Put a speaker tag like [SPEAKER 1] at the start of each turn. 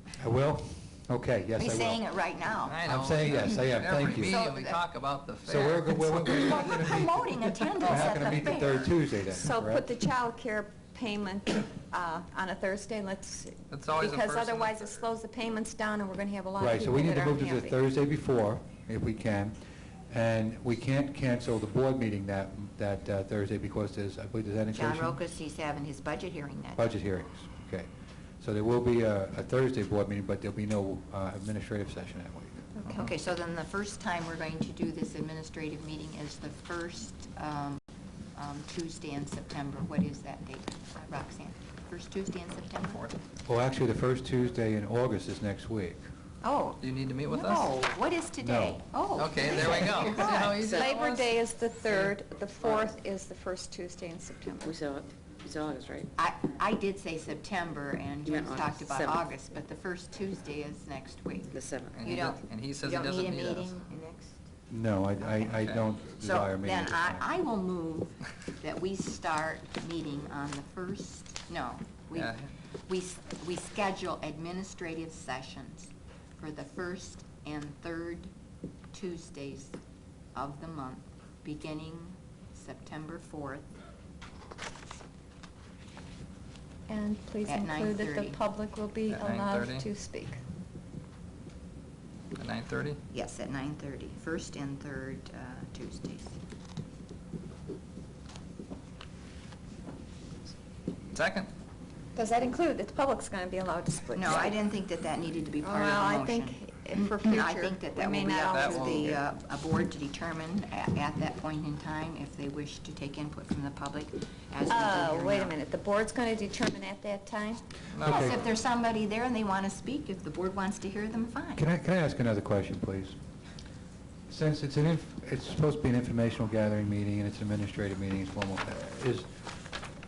[SPEAKER 1] I will? Okay, yes, I will.
[SPEAKER 2] He's saying it right now.
[SPEAKER 3] I
[SPEAKER 1] I'm
[SPEAKER 3] know.
[SPEAKER 1] saying yes, I am. Thank
[SPEAKER 3] Every
[SPEAKER 1] you.
[SPEAKER 3] meeting,
[SPEAKER 2] So
[SPEAKER 3] we
[SPEAKER 2] that-
[SPEAKER 3] talk about the fair.
[SPEAKER 1] So we're, go- we're, we're we're
[SPEAKER 2] Well,
[SPEAKER 1] not
[SPEAKER 2] we're
[SPEAKER 1] going to meet...
[SPEAKER 2] promoting attendance at
[SPEAKER 1] We're not
[SPEAKER 2] the
[SPEAKER 1] going to meet the
[SPEAKER 2] fair.
[SPEAKER 1] third Tuesday then,
[SPEAKER 4] So put
[SPEAKER 1] correct?
[SPEAKER 4] the child care payment uh, on a Thursday, and let's,
[SPEAKER 3] It's always the
[SPEAKER 4] because
[SPEAKER 3] first and the
[SPEAKER 4] otherwise it
[SPEAKER 3] third.
[SPEAKER 4] slows the payments down, and we're going to have a lot of
[SPEAKER 1] Right, so
[SPEAKER 4] people
[SPEAKER 1] we need
[SPEAKER 4] that
[SPEAKER 1] to
[SPEAKER 4] aren't
[SPEAKER 1] move
[SPEAKER 4] happy.
[SPEAKER 1] to the Thursday before, if we can, and we can't cancel the board meeting that, that uh, Thursday because there's, I believe, there's any
[SPEAKER 2] John
[SPEAKER 1] occasion-
[SPEAKER 2] Rokas, he's having his budget hearing that.
[SPEAKER 1] Budget hearings, okay. So there will be a a Thursday board meeting, but there'll be no uh, administrative session that week.
[SPEAKER 2] Okay. Okay, so then the first time we're going to do this administrative meeting is the first um, um, Tuesday in September. What is that date, Roxanne? First Tuesday in September?
[SPEAKER 3] Fourth.
[SPEAKER 1] Well, actually, the first Tuesday in August is next week.
[SPEAKER 2] Oh.
[SPEAKER 3] You need to meet with us?
[SPEAKER 2] No, what is today? Oh.
[SPEAKER 3] Okay, there we go. See how easy that
[SPEAKER 4] Labor
[SPEAKER 3] was?
[SPEAKER 4] Day is the third, the fourth is the first Tuesday in September.
[SPEAKER 5] We saw, it. it's August, right?
[SPEAKER 2] I, I did say September, and
[SPEAKER 5] You
[SPEAKER 2] Jim
[SPEAKER 5] meant
[SPEAKER 2] talked
[SPEAKER 5] August,
[SPEAKER 2] about
[SPEAKER 5] seventh.
[SPEAKER 2] August, but the first Tuesday is next week.
[SPEAKER 5] The seventh.
[SPEAKER 3] And
[SPEAKER 2] You
[SPEAKER 3] he
[SPEAKER 2] don't,
[SPEAKER 3] does- and he says
[SPEAKER 2] you
[SPEAKER 3] he
[SPEAKER 2] don't need
[SPEAKER 3] doesn't
[SPEAKER 2] a
[SPEAKER 3] need us.
[SPEAKER 2] meeting next?
[SPEAKER 1] No, I, I- I
[SPEAKER 3] Okay.
[SPEAKER 1] don't desire a meeting at
[SPEAKER 2] So
[SPEAKER 1] this
[SPEAKER 2] then I, I
[SPEAKER 1] time.
[SPEAKER 2] will move that we start meeting on the first, no, we,
[SPEAKER 3] Yeah.
[SPEAKER 2] we, s- we schedule administrative sessions for the first and third Tuesdays of the month, beginning September 4th.
[SPEAKER 4] And please
[SPEAKER 2] At
[SPEAKER 4] include that the
[SPEAKER 2] 9:30.
[SPEAKER 4] public will be
[SPEAKER 3] At
[SPEAKER 4] allowed
[SPEAKER 3] 9:30?
[SPEAKER 4] to speak.
[SPEAKER 3] At 9:30?
[SPEAKER 2] Yes, at 9:30, first and third uh, Tuesdays.
[SPEAKER 3] Second?
[SPEAKER 4] Does that include that the public's going to be allowed to speak?
[SPEAKER 2] No, I didn't think that that needed to be part of
[SPEAKER 4] Well, I
[SPEAKER 2] the
[SPEAKER 4] think
[SPEAKER 2] motion. Mm-hmm.
[SPEAKER 4] if for
[SPEAKER 2] I
[SPEAKER 4] future,
[SPEAKER 2] think that
[SPEAKER 4] we
[SPEAKER 2] that
[SPEAKER 4] may
[SPEAKER 2] will be
[SPEAKER 4] not
[SPEAKER 2] up
[SPEAKER 3] all
[SPEAKER 2] to
[SPEAKER 3] do
[SPEAKER 2] the,
[SPEAKER 3] that.
[SPEAKER 2] uh, a board to determine at, at that point in time if they wish to take input from the public as we do
[SPEAKER 4] Uh,
[SPEAKER 2] here
[SPEAKER 4] wait a
[SPEAKER 2] now.
[SPEAKER 4] minute, the board's going to determine at that time?
[SPEAKER 2] Yes,
[SPEAKER 1] Okay.
[SPEAKER 2] if there's somebody there and they want to speak, if the board wants to hear them,
[SPEAKER 1] Can
[SPEAKER 2] fine.
[SPEAKER 1] I, can I ask another question, please? Since it's an, inf- it's supposed to be an informational gathering meeting, and it's an administrative meeting, it's formal, is,